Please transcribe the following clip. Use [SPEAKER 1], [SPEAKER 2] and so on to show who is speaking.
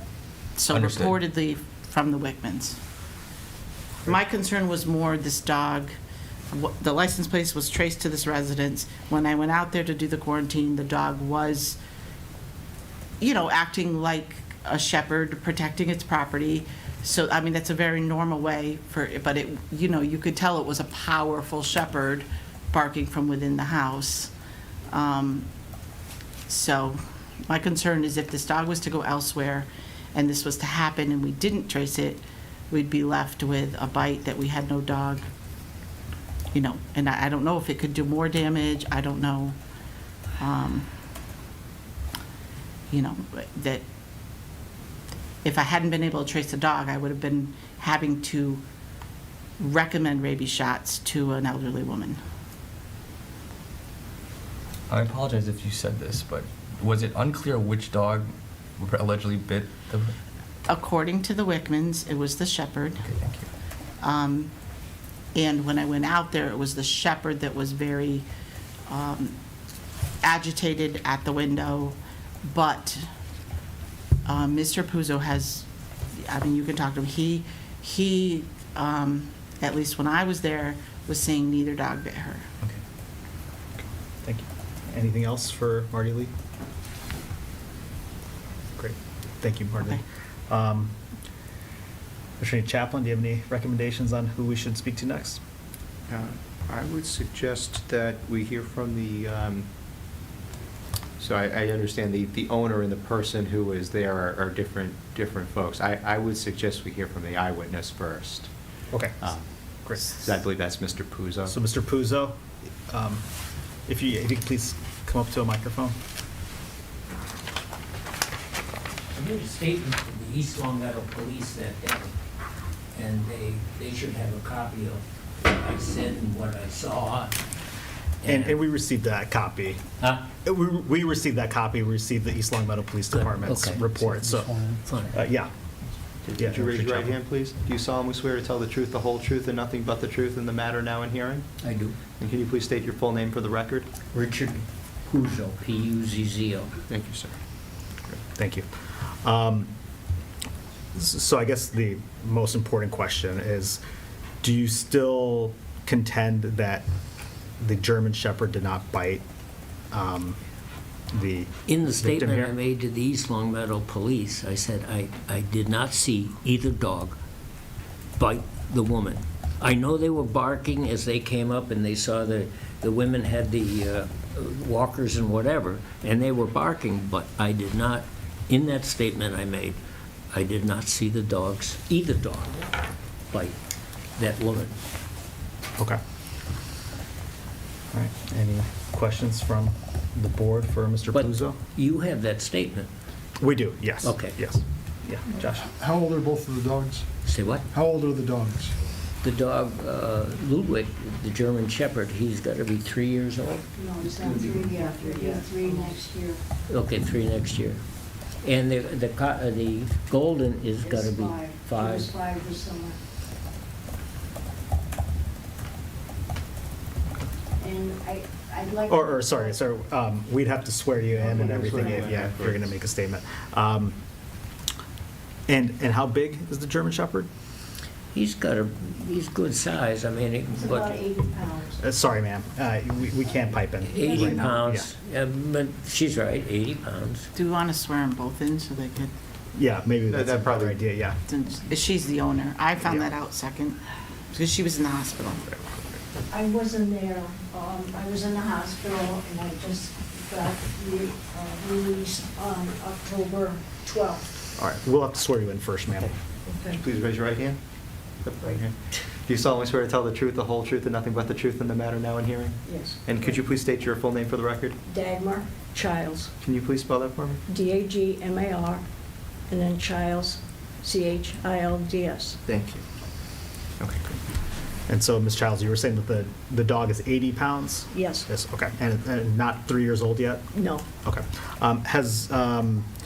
[SPEAKER 1] so
[SPEAKER 2] Understood.
[SPEAKER 1] reportedly from the Wickmans. My concern was more this dog, wh- the license plate was traced to this residence. When I went out there to do the quarantine, the dog was, you know, acting like a shepherd, protecting its property. So, I mean, that's a very normal way for, but it, you know, you could tell it was a powerful shepherd barking from within the house. Um, So my concern is if this dog was to go elsewhere and this was to happen and we didn't trace it, we'd be left with a bite that we had no dog, you know, and I I don't know if it could do more damage, I don't know. um, You know, but that, if I hadn't been able to trace the dog, I would have been having to recommend rabies shots to an elderly woman.
[SPEAKER 2] I apologize if you said this, but was it unclear which dog allegedly bit the? Okay,
[SPEAKER 1] According to the Wickmans, it was the shepherd.
[SPEAKER 2] thank you.
[SPEAKER 1] Um, And when I went out there, it was the shepherd that was very um, agitated at the window. But uh, Mr. Puzo has, I mean, you can talk to him, he, he, um, at least when I was there, was saying neither dog bit her.
[SPEAKER 2] Okay.
[SPEAKER 3] Thank you. Anything else for Marty Lee? Great. Thank you, Marty. Lee. Um, Attorney Chaplin, do you have any recommendations on who we should speak to next?
[SPEAKER 4] Uh, I would suggest that we hear from the, um, so I I understand the the owner and the person who is there are- are different, different folks. I I would suggest we hear from the eyewitness first.
[SPEAKER 3] Okay.
[SPEAKER 4] Um,
[SPEAKER 3] Great.
[SPEAKER 4] so I believe that's Mr. Puzo.
[SPEAKER 3] So, Mr. Puzo, um, if you, if you could please come up to a microphone.
[SPEAKER 5] I made a statement to the East Long Meadow Police that day, and they, they should have a copy of what I said and what I saw.
[SPEAKER 3] And, and we received that copy.
[SPEAKER 5] Huh?
[SPEAKER 3] Uh, We, we received that copy, we received the East Long Meadow Police
[SPEAKER 5] Good,
[SPEAKER 3] Department's
[SPEAKER 5] okay.
[SPEAKER 3] report, so,
[SPEAKER 5] Fine.
[SPEAKER 3] uh, yeah. Yeah,
[SPEAKER 4] Could you
[SPEAKER 3] Attorney
[SPEAKER 4] raise your right
[SPEAKER 3] Chaplin.
[SPEAKER 4] hand, please? Do you solemnly swear to tell the truth, the whole truth, and nothing but the truth in the matter now in hearing?
[SPEAKER 5] I do.
[SPEAKER 4] And can you please state your full name for the record?
[SPEAKER 5] Richard Puzo, P-U-Z-Z-O.
[SPEAKER 4] Thank you, sir.
[SPEAKER 3] Thank you. Um, s- So I guess the most important question is, do you still contend that the German Shepherd did not bite um, the
[SPEAKER 5] In the
[SPEAKER 3] victim
[SPEAKER 5] statement I
[SPEAKER 3] here?
[SPEAKER 5] made to the East Long Meadow Police, I said, I, I did not see either dog bite the woman. I know they were barking as they came up and they saw the, the women had the uh, walkers and whatever, and they were barking, but I did not, in that statement I made, I did not see the dogs, either dog bite that woman.
[SPEAKER 3] Okay. All right, any questions from the board for Mr.
[SPEAKER 5] But
[SPEAKER 3] Puzo?
[SPEAKER 5] you have that statement.
[SPEAKER 3] We do, yes.
[SPEAKER 5] Okay.
[SPEAKER 3] Yes. Yeah, Josh?
[SPEAKER 6] How old are both of the dogs?
[SPEAKER 5] Say what?
[SPEAKER 6] How old are the dogs?
[SPEAKER 5] The dog, uh, Ludwig, the German Shepherd, he's got to be three years old?
[SPEAKER 7] No, it's not three, yeah, three, three next year.
[SPEAKER 5] Okay, three next year. And the, the, co- uh, the golden is
[SPEAKER 7] It's
[SPEAKER 5] gotta be
[SPEAKER 7] It was
[SPEAKER 5] five.
[SPEAKER 7] five this summer. And I, I'd like.
[SPEAKER 3] Or, or, sorry, sorry, um, we'd have to swear you in and
[SPEAKER 4] Yeah,
[SPEAKER 3] everything,
[SPEAKER 4] swear you in
[SPEAKER 3] yeah, if you're gonna
[SPEAKER 4] afterwards.
[SPEAKER 3] make a statement. Um, And, and how big is the German Shepherd?
[SPEAKER 5] He's got a, he's good size, I mean,
[SPEAKER 7] It's
[SPEAKER 5] it-
[SPEAKER 7] about
[SPEAKER 5] but
[SPEAKER 7] eighty pounds.
[SPEAKER 3] Uh, Sorry, ma'am, uh, we, we can't pipe in.
[SPEAKER 5] eighty
[SPEAKER 3] right now.
[SPEAKER 5] pounds, Uh, but she's right, eighty pounds.
[SPEAKER 1] Do you want to swear them both in so they could,
[SPEAKER 3] Yeah, Yeah, maybe
[SPEAKER 4] That-
[SPEAKER 3] that's
[SPEAKER 4] that
[SPEAKER 3] a better
[SPEAKER 4] probably-
[SPEAKER 3] idea, yeah.
[SPEAKER 1] since she's the owner? I found
[SPEAKER 3] Yeah.
[SPEAKER 1] that out second, because she was in the hospital.
[SPEAKER 7] I wasn't there, um, I was in the hospital and I just got re- uh, released on October twelfth.
[SPEAKER 3] All right, we'll have to swear you in first, ma'am.
[SPEAKER 7] Okay.
[SPEAKER 4] Please raise your right hand. Yep, right hand. Do you solemnly swear to tell the truth, the whole truth, and nothing but the truth in the matter now in hearing?
[SPEAKER 7] Yes.
[SPEAKER 4] And could you please state your full name for the record?
[SPEAKER 7] Dagmar Childs.
[SPEAKER 4] Can you please spell that for me?
[SPEAKER 7] D-A-G-M-A-R, and then Childs, C-H-I-L-D-S.
[SPEAKER 4] Thank you. Okay, great.
[SPEAKER 3] And so, Ms. Childs, you were saying that the, the dog is eighty pounds?
[SPEAKER 7] Yes.
[SPEAKER 3] Yes, okay, and, and not three years old yet?
[SPEAKER 7] No.
[SPEAKER 3] Okay. Um, Has um,